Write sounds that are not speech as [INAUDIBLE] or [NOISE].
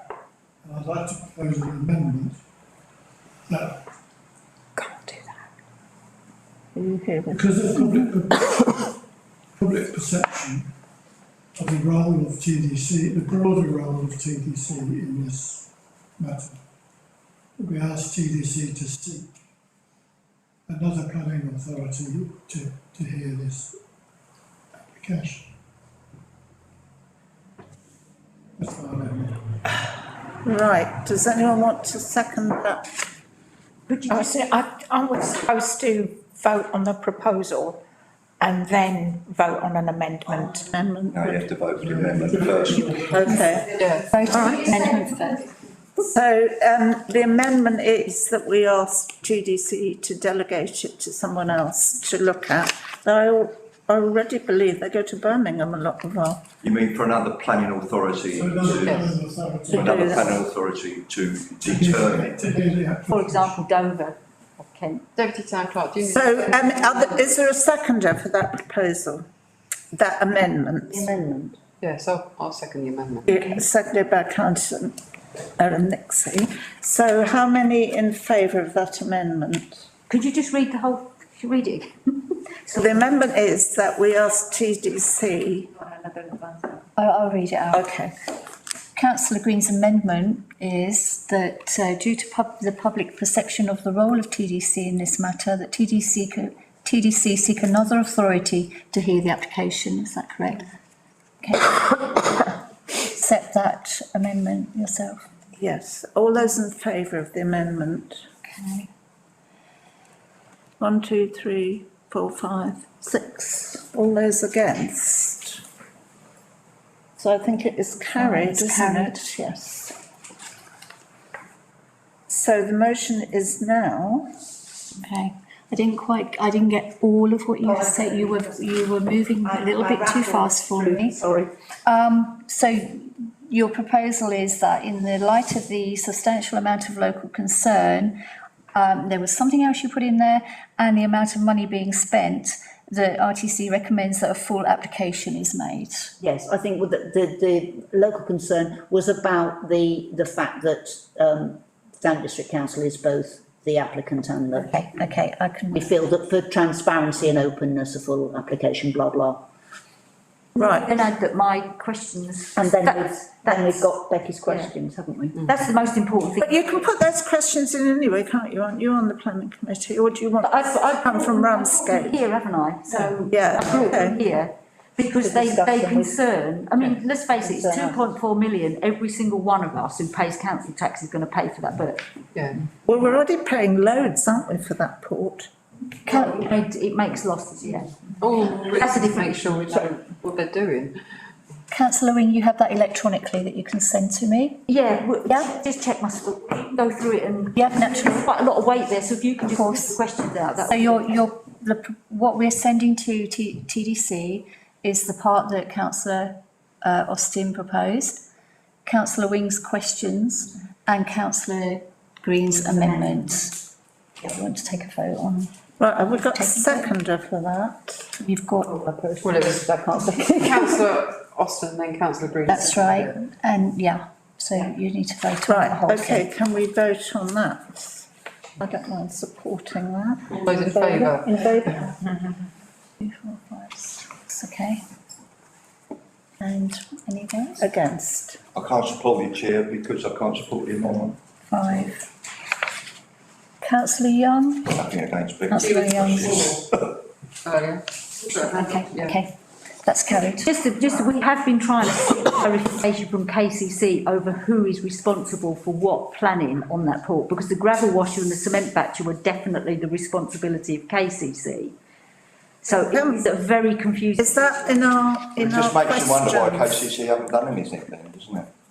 And I'd like to propose an amendment that Can't do that. Are you hearing? because of public, per- public perception of the role of TDC, the broader role of TDC in this matter, we ask TDC to seek another planning authority to, to hear this application. That's my amendment. Right, does anyone want to second that? Could you just say, I, I was supposed to vote on the proposal and then vote on an amendment. Oh, Amendment. Now you have to vote for the amendment first. Okay, so, um, the amendment is that we ask GDC to delegate it to someone else to look at. Though I al- already believe they go to Birmingham a lot of our, You mean for another planning authority So another to, planning authority. for another planning authority to to hear- determine? To hear the application. For example, Dover or Kent. Deputy Town Clerk, do you? so, um, are there- is there a seconder for that proposal? That amendment? Amendment. Yes, I'll, I'll second the amendment. Yeah, Seconded by councillor Erin Nixie. So how many in favour of that amendment? Could you just read the whole, could you read it? again? So the amendment is that we ask TDC, I- I'll read it out. okay, Councillor Green's amendment is that uh, due to pub, the public perception of the role of TDC in this matter, that TDC, co- TDC seek another authority to hear the application, is that correct? Okay. Accept that amendment yourself. yes. All those in favour of the amendment? Okay. One, two, three, four, five, six. All those against? So I think it is carried, It's isn't carried. it? Yes. So the motion is now. Okay, I didn't quite, I didn't get all of what you said, you were, you were moving a little bit too fast for me. Sorry. Um, so your proposal is that in the light of the substantial amount of local concern, um, there was something else you put in there, and the amount of money being spent, the RTC recommends that a full application is made. Yes, I think with the, the, the local concern was about the, the fact that, um, Stanley District Council is both the applicant and the. Okay, okay, I can. We feel that for transparency and openness, a full application, blah, blah. Right, Then I've got my questions. And then we've, That's, then we've got Becky's questions, haven't we? that's the most important thing. but you can put those questions in anyway, can't you? Aren't you on the planning committee or do you want? But I've, I've Come from Ramsgate. Here, haven't I? So. Yeah, I brought them okay. here because they, they concern, I mean, let's face it, it's two Concern us. point four million. Every single one of us who pays council tax is going to pay for that book. Yeah, Well, we're already paying loads, aren't we, for that port? It, it makes losses, yeah. all Oh, we That's a have to different- make sure we know what they're doing. Councillor Wing, you have that electronically that you can send to me? Yeah, w- Yeah. just check my, sc- go through it and. Yeah, naturally. Quite a lot of weight there, so if you can Of just course. put the questions out, that. So your, your, the, p- what we're sending to T, TDC is the part that councillor, uh, Austin proposed, councillor Wing's questions and councillor Green's amendment. Yeah, we want to take a vote on, Right, have we got a Taking it. seconder for that? you've got, Well, it was [LAUGHS] councillor Austin, then councillor Green. that's right, and yeah, so you need to vote on the Right, whole okay, thing. can we vote on that? I don't mind supporting that. All those in favour? In favour? Two, four, five, six, okay. And any votes? Against? I can't support the chair because I can't support the amendment. Five. Councillor Young, Nothing against Becky. councillor Young. Earlier. Okay, Yeah. okay, that's carried. Just, to- just, we have been trying to get clarification from KCC over who is responsible for what planning on that port, because the gravel washer and the cement batcher were definitely the responsibility of KCC. So it Um, is a very confusing. Is that in our, It in our just makes you wonder why questions? KCC haven't done anything then, doesn't it?